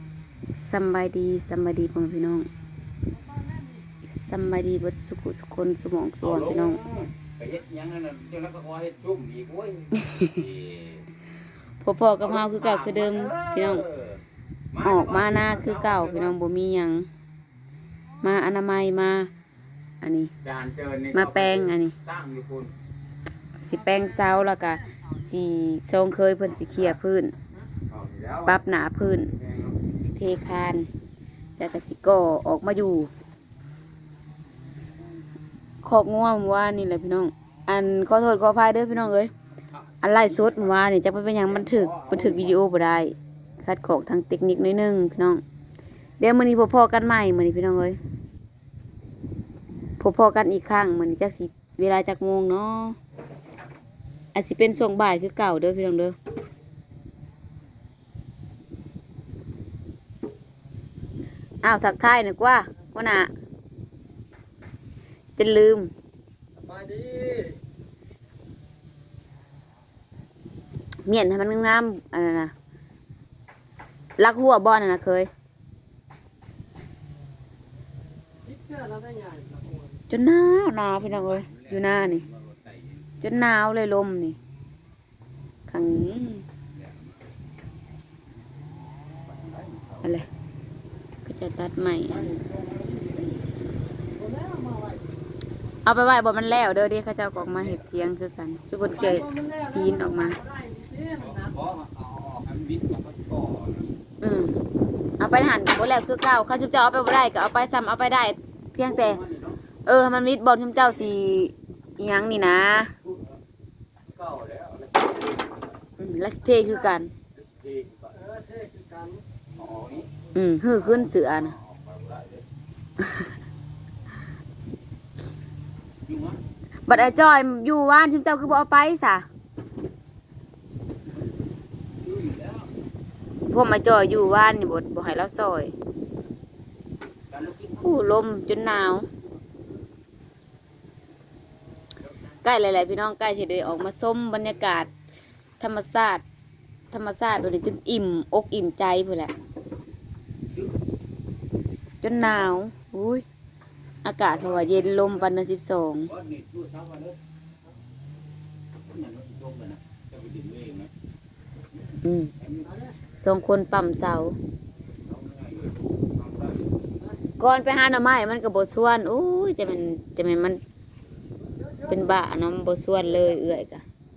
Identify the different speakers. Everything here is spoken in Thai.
Speaker 1: สำบายดีสำบายดีพ่อแม่พี่น้องสำบายดีเบิดสุขุสุคนสมองสวนพี่น้อง
Speaker 2: ไปเฮ็ดหยังนั่นน่ะเจ้าแล้วก็ขอเฮ็ดชุ่มอีกโว้ย
Speaker 1: พ่อพ่อกับเฮาคือเก่าคือเดิมพี่น้องออกมาหน้าคือเก่าพี่น้องบ่มีหยังมาอนามัยมา อันนี้
Speaker 2: จานเจิญนี่
Speaker 1: มาแปลงอันนี้
Speaker 2: ตั้งอยู่คุณ
Speaker 1: สิแป้งเซาแล้วก็สิทรงเคยเพิ่นสิเคลียร์พื้น
Speaker 2: เอาอยู่แล้ว
Speaker 1: ปรับหนาพื้น สิเทคาน แล้วก็สิก่อออกมาอยู่ขอกง่วงเมื่อว่านี่แหละพี่น้อง อันขอโทษขออภัยเด้อพี่น้องเอ้ยอันไล่สดเมื่อวานนี่จะไปเป็นหยังบันทึกบันทึกวิดีโอบ่ได้คัดของทางเทคนิคหนิดนึงพี่น้อง เดี๋ยวมื้อนี้พอๆกันใหม่มื้อนี้พี่น้องเอ้ยพอๆกันอีกครั้งมื้อนี้จักสิเวลาจักโมงเนาะอาจสิเป็นช่วงบ่ายคือเก่าเด้อพี่น้องเด้อ อ้าวทักทายหน่อยกว่าว่าน่ะจะลืม
Speaker 3: สบายดี
Speaker 1: เมียนให้มันงามๆอันนั้นนะลักหัวบอลน่ะนะเคย
Speaker 3: ชิปเสื้อแล้วได้ไงล่ะคุณ
Speaker 1: จนหนาวหนาวพี่น้องเอ้ยอยู่หน้านี่ จนหนาวเลยลมนี่ขังอะไรก็ จะตัดใหม่ เอาไปไหว้บ่มันแล้วเด้อเดิเขาเจ้าก็ออกมาเห็ดเทียงคือกัน สุบนเกะปีนออกมา
Speaker 2: ขอเกให้มันออกมา อื
Speaker 1: มเอาไปหันบบ่แล้วคือเก่าข้าจุบเจ้าเอาไปบ่ได้ก็เอาไปซ้ำเอาไปได้ เพียงแต่ เออ มันมิดบอลชุมเจ้าสีอิหยังนี่นะ
Speaker 2: แล้ว
Speaker 1: อืมและเทคือกัน
Speaker 2: ทีก่อน
Speaker 3: เออเท่คือกัน
Speaker 2: อ๋อนี่
Speaker 1: อืมหื้อขึ้นเสือนะ
Speaker 2: ออกไปบ่ได้เลยอยู่มั้ย
Speaker 1: บัดไอจอยอยู่ว่านชุมเจ้าคือบ่เอาไปซะ
Speaker 2: อยู่อยู่แล้ว
Speaker 1: พวกไอ้จอยอยู่ว่านนี่บ่บ่ให้เราซอยอู้ลมจนหนาว ใกล้หลายๆพี่น้องใกล้สิได้ออกมาส้มบรรยากาศ ธรรมชาติธรรมชาติแบบนี้จนอิ่มอกอิ่มใจพุ่นแหละ จนหนาวอุ้ยอากาศเพราะว่าเย็นลมปันเดือนสิบสอง
Speaker 2: ว่านี่ดูเช้าวันเลยนั่นมันลงไปนะจะไปดึงเองนะ
Speaker 1: อืมสองคนปั่มเสาก่อนไปหาหน่อไม้มันก็บ่ส่วนอุ้ยจะมันจะมันมัน เป็นบ้านาะมันบ่ส่วนเลยเอื่อยกะ